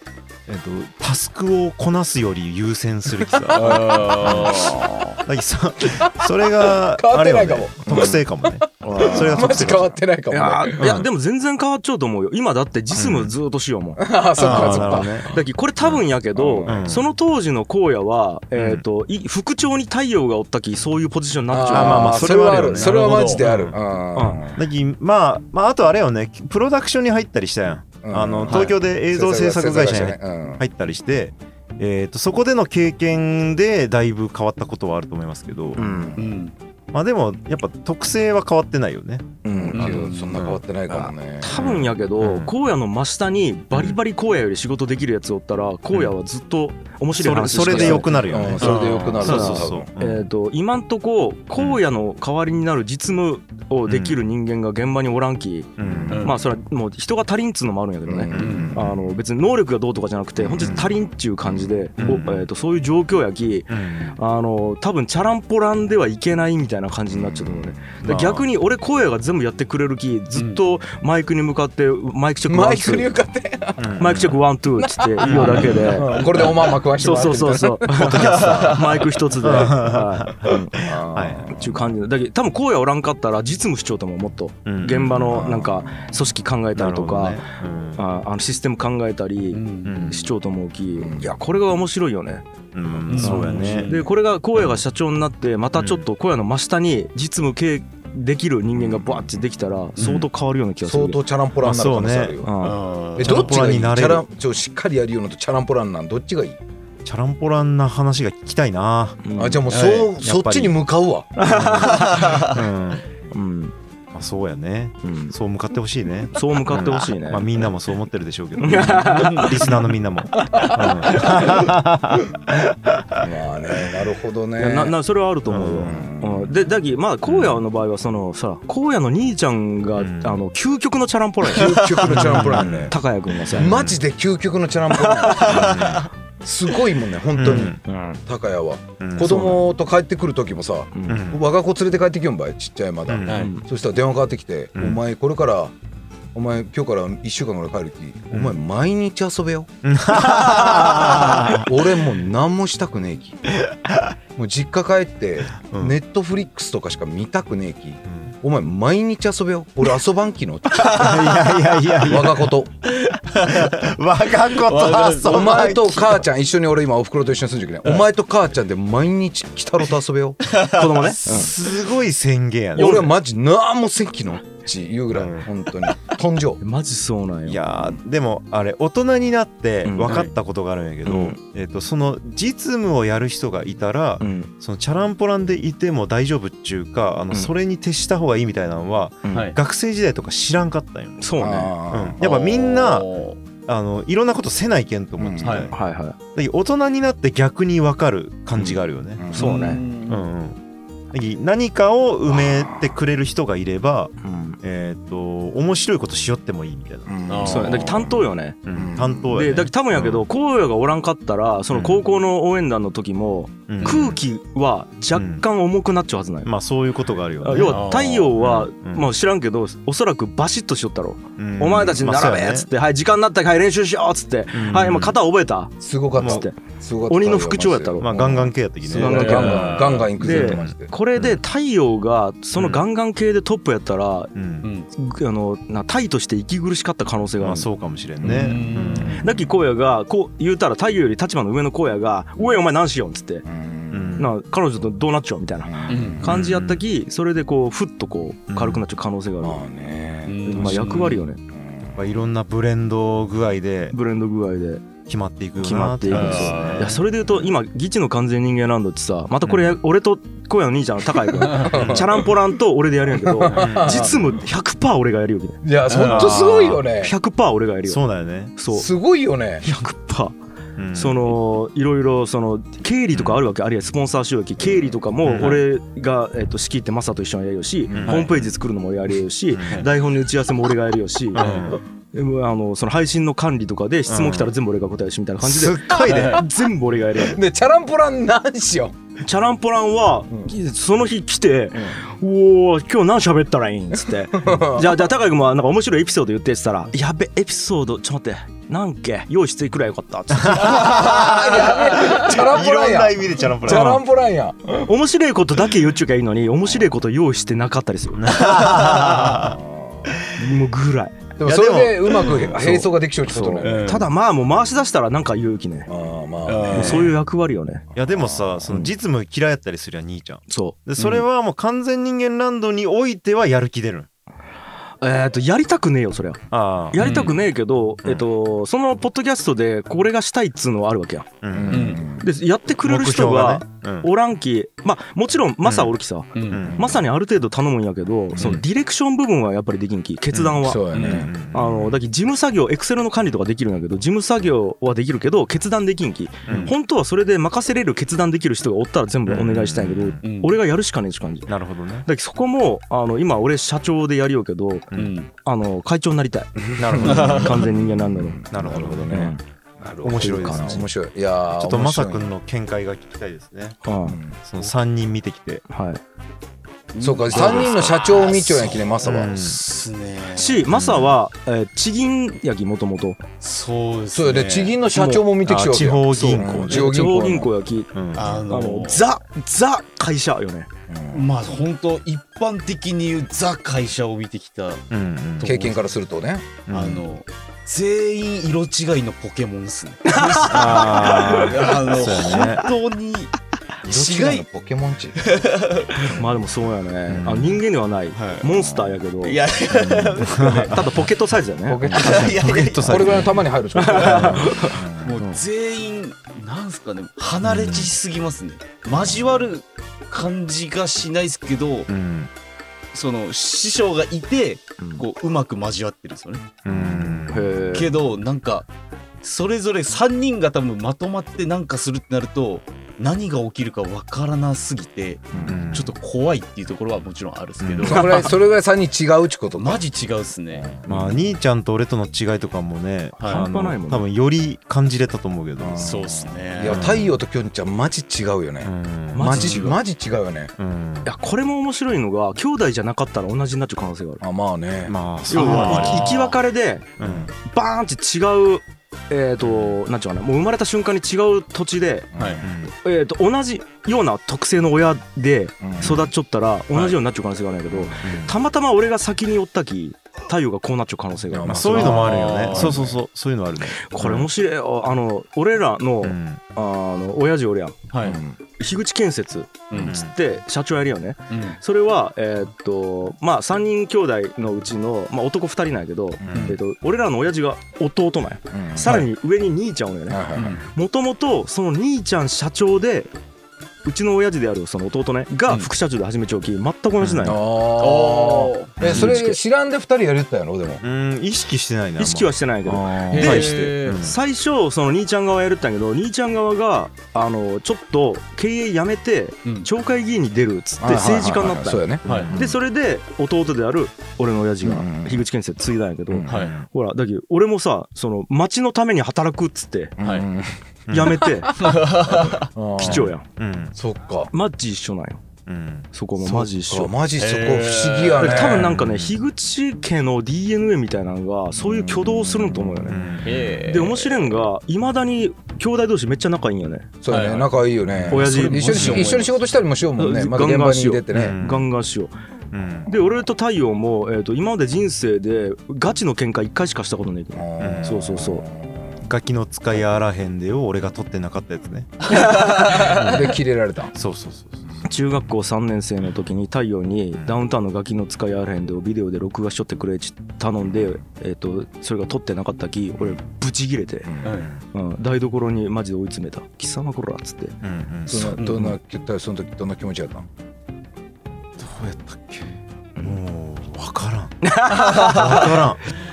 えっと、タスクをこなすより優先する気さだあけどそそれが変わあってれなよいかねも特性かもねうんそれがマ特ジ性変わっかてないかいもやね。ーいやでも全然変わっちゃうと思うよ今だって実務ずーっとしようもんだああ、そっかそっあーなるほかど。ねけどこれ多分やけど、うんその当時の荒野は、んえー、とい副長に太陽がおったきそういうポジションになっちあゃーうまあまあそれはあるよねそれはマジである。なうんだきまあ、まあ、あとあれよねプロダクションに入ったりしたやん、うんあのはい東京で映像制作会社に制作会社ねうん入ったりして、えー、とそこでの経験でだいぶ変わったことはあると思いますけど、うんーうんまあでもやっぱ特性は変わってないよねうんけどそんな変わってないかもね。多分やけど、うん荒野の真下にバリバリ荒野より仕事できるやつおったら、荒野はずっと面白そいれ話してそたれでよくなるよね、うんそれで良くなるそうそうそう多えー、と今んとこ荒野の代わりになる実務をできる人間が現場におらんき、うんうんまあそれはもう人が足りんっつうのもあるんやけどね、うんうんあの別に能力がどうとかじゃなくて本当に足りんっちゅう感じで、うんおえー、とそういう状況やきうんあの多分チャランポランではいけないみたいな感じになっちゃうと思うね、うんでまあ逆に俺声が全部やってくれるきずっとマイクに向かってマイクチェックワマンイツクにー向かって。マイクチェックワンツーっつって言うだけ で。うんこれでおまんま食わしてそもうらってそうみたそそいうなう、ポッドキャスタ ー、マイク一つで、はいうんあはいーちゅう感じでだけど多分荒野おらんかったら実務主張とももっとうん現場のなんか組織考えたりとか、なるほどねああのシステム考えたり、うんうん市長と思うき、いやこれが面白いよね、うんうんそうやねでこれが荒野が社長になってまたちょっと荒野の真下に実務経営できる人間がバーッてできたら相当変わるような気がする、相当チャランポランになる可能性あるよ。うんあえーどっちがいいチャランポランにチなれるャランちょしっかりやるようなとチャランポランなんどっちがいい、チャランポランな話が聞きたいな、うんあじゃあもうそ,、はいぱうりそっちに向かうわうんうんまあ、そうやねうんそう向かってほしいねそう向かってほしいね、まあみんなもそう思ってるでしょうけど リスナーのみんなも、うんまあねなるほどいねやななそれはあると思うよ、うんでだきまあ荒野の場合はそのさ荒野の兄ちゃんが、うんあの究極のチャランポランや究極のチャランポランね高谷君がさ、マジで究極のチャランポラ ンすごいもんね本当に、うんうん高谷はうん子供と帰ってくる時もさ、うんうん我が子連れて帰ってきよんばいちっちゃいまだ、うんはいそしたら電話かかってきて「うんお前これからお前今日から1週間ぐらい帰るき、うんお前毎日遊 べよ」俺もう何もしたくねえ きもう実家帰ってうんネットフリックスとかしか見たくねえきうん「お前毎日遊べよ俺遊ばん きの」っていやいやいや我がこと我がこと遊ばんきお前と母ちゃん一緒に俺今おふくろと一緒に住んでるけどねお前と母ちゃんで毎日鬼太郎と遊べよ子供ねすごい宣言やね俺はマジなんもせんきのっていうぐらうんい本当に飛んじょうマジそうなんよいやーでもあれ大人になってうん分かったことがあるんやけど、うんえっとその実務をやる人がいたら、うんそのチャランポランでいても大丈夫っちゅうかあのうんそれに徹した方がいいみたいなのは、うんはい学生時代とか知らんかったんよ、そうねあうんやっぱみんなおあのいろんなことせないけんと思ってた、うんはいはいはだけど大人になって逆に分かる感じがあるよね、ーんそうねうんんうんだけど何かを埋めてくれる人がいれば、いうんえっと面白いことしよってもいいみたいな、うんあーそうねだけど担当よねうん担当や、でね、だけど多分やけど荒野がおらんかったらその高校の応援団の時もうん空気は若干重くなっちゃうはずなんよまあそういうことがあるよあね。要は太陽はんまあ知らんけどおそらくバシッとしとったろうんお前たちに並べっつっ、てはい時間になったからはい練習しようっつってうんはい今肩覚えたすごかっっつたってすごかった鬼の副長やったろまあガンガン系やったきガねン。ガンガンガンガンガン行くぜでってマジでこれで太陽がそのガンガン系でトップやったら、う。うんんあのなタイとして息苦しかった可能性があるんまあですよそうかもしれんうね。んなき荒野がこう言うたら太陽より立場の上の荒野が「おいお前何しよう」っつってううんんな彼女とどうなっちゃうみたいなうん感じやったきそれでこうふっとこう軽くなっちゃう可能性がまああねうる、んまあ、役割よねまあいろんなブレンド具合でブレンド具合で決まっていくよな。決まっていくんですよあーいやそれで言うと今「ギチの完全人間ランド」ってさまたこれ、俺と荒野の兄ちゃんの高井君チャランポランと俺でやるんやけどうん実務100%俺がやるよみたいいやほんとすごいよねな100%俺がやるよそうだよね。そうすごいよね100%うんそのいろいろその経理とかあるわけあるいはスポンサー収益経理とかもうん俺がえっと仕切ってマサと一緒にやるよしホうんームページ作るのも俺がやるよしうん台本の打ち合わせも俺がやるよしうんでもあのその配信の管理とかで質問来たら全部俺が答えるしみたいな感じすっでごいね。は全部俺がやるよでチャランポランなんしよチャランポランはその日来て「おお今日何喋ったらいいん?」っつって「じゃあじゃあ高井君もなんか面白いエピソード言って」っつったら「やべエピソードちょっと待って何け用意していくらよかった」っつってあやべえチャランいポラろンんなや意味でチャランプチャララン。ンポランや面白いことだけ言っちゅうきゃいいのに面白いこと用意してなかったりするもうぐらいでもそれでうまく並走ができちゃうってことねうんただまあもう回し出したらなんか言うきねあーまああもーうそういう役割よねいやでもさ、その実務嫌いやったりするやん兄ちゃん。そでそれはもう完全人間ランドにおいてはやる気出るん。うえっとやりたくねえよそりゃああ。やりたくねえけどうんえっとそのポッドキャストでこれがしたいっつうのはあるわけやう。うんんでやってくれる目人標ががね。おらんきまあもちろんマサおるきさうんうんマサにある程度頼むんやけどそうのんディレクション部分はやっぱりできんき決断はそうやうんうねんあのだけど事務作業エクセルの管理とかできるんやけど事務作業はできるけど決断できんき、うん本当はそれで任せれる決断できる人がおったら全部お願いしたいんやけど、うんうん俺がやるしかねえって感じだなるほどね。けどそこもあの今俺社長でやりようけどうんあの会長になりたいなるほど。完全人間なんだろう、なるほどうね。ん面白いですね面白いいやーちょっとまさ面く白いんの見解が聞きたいですね。うんその3人見てきて。はい、そうか3人の社長を見ちゃうやんきねマサはうんすねしマサは、えー地銀やきもともとそうですそうねやで地銀の社長も見てきちゃうわけやあ地方銀行ねそう地地方方銀行銀行やきうんああののザザ会社よねまあ本当一般的に言うザ会社を見てきたうんと経験からするとねうんあの全員色違いのポケモンですね。ああのそうやね本当に色違違いいのポケモンチまあでもそうやね、うんあ人間ではない、はいモンスターやけどいやいただポケットサイズだよねポケットやいやいやトこれぐらいの玉に入るでしょもう全員なんすかね離れちしすぎますね。交わる感じがしないですけどう、んその師匠がいてうんこううまく交わってるんですよね。うんへけどなんかそれぞれ3人が多分まとまってなんかするってなると何が起きるかわからなすぎてうんちょっと怖いっていうところはもちろんあるですけど、うんそれぐらいそれぐらい3人違うっちことかマジ違うっすね。まあ兄ちゃんと俺との違いとかもねはあいの半端ないもんね多分より感じれたと思うけどうんそうっすね。いや太陽ときょんちゃんマジ違うようねんまママジジ違違ううマジ違うよねうんいやこれも面白いのが兄弟じゃなかったら同じになっちゃう可能性があるあまあねまあそ要うはだね生き別れでうんバーンって違うえー、となんちゅうかなもう生まれた瞬間に違う土地で、はいうんえー、と同じような特性の親でうん育っちょったら同じようになっちゃう可能性があるんやけど、たまたま俺が先におったき太陽がこうなっちゃう可能性があるいやままあ、あそういうのもあるよあねーそうそうそうそういうのあるねこれ面白いよあの俺らの,、うんあの親父俺やんはうい。ん樋口建設うんつって社長やるよねうんそれはえーっとまあ3人兄弟のうちの、まあ、男2人なんやけど、えーっと俺らの親父が弟なんやうんさらに上に兄ちゃんおるよね、はいはいはいもともとその兄ちゃん社長でうちの親父であるその弟ねが副社長で始めちゃうき全く同じなんあよ、ーえそれ知らんで二人やりよったやろでもうん意識してないな意識はしてないけどあへーー対してうん最初その兄ちゃん側やるってんやけど兄ちゃん側があのちょっと経営やめてうん町会議員に出るっつって政治家になったんそうよやねはいでそれで弟である俺の親父がうんうん樋口建設継いだんやけど、うんはいほらだけど俺もさその町のために働くっつってはいうんやめ て貴市長やんうんそっかマジ一緒なんようんそこもマジ一そっ緒かマジそこ不思議やね多分なんかね樋口家の DNA みたいなのがそういう挙動をするんと思うようね。んでで面白いんがいまだに兄弟同士めっちゃ仲いいんよね。そうやはねい仲いいよね親父それ一緒マにジで思います一緒に仕事したりもしようもんねまだガン現ガ場ンしによう出てねガンガンしようんう。で俺と太陽も、えー、と今まで人生でガチの喧嘩一回しかしたことないけどんそうそうそうガキの使いあらへんでを俺が取ってなかったやつねで切れられた そうそうそうそう中学校3年生の時に太陽にダウンタウンのガキの使いあらへんでをビデオで録画しとってくれち頼んで、えー、とそれが撮ってなかったき俺ブチギレて、うん、台所にマジで追い詰めた「貴様こら」っつってうんうんそうんのどんな言ったらその時どんな気持ちやったのどうやったっけもう分 からん分 か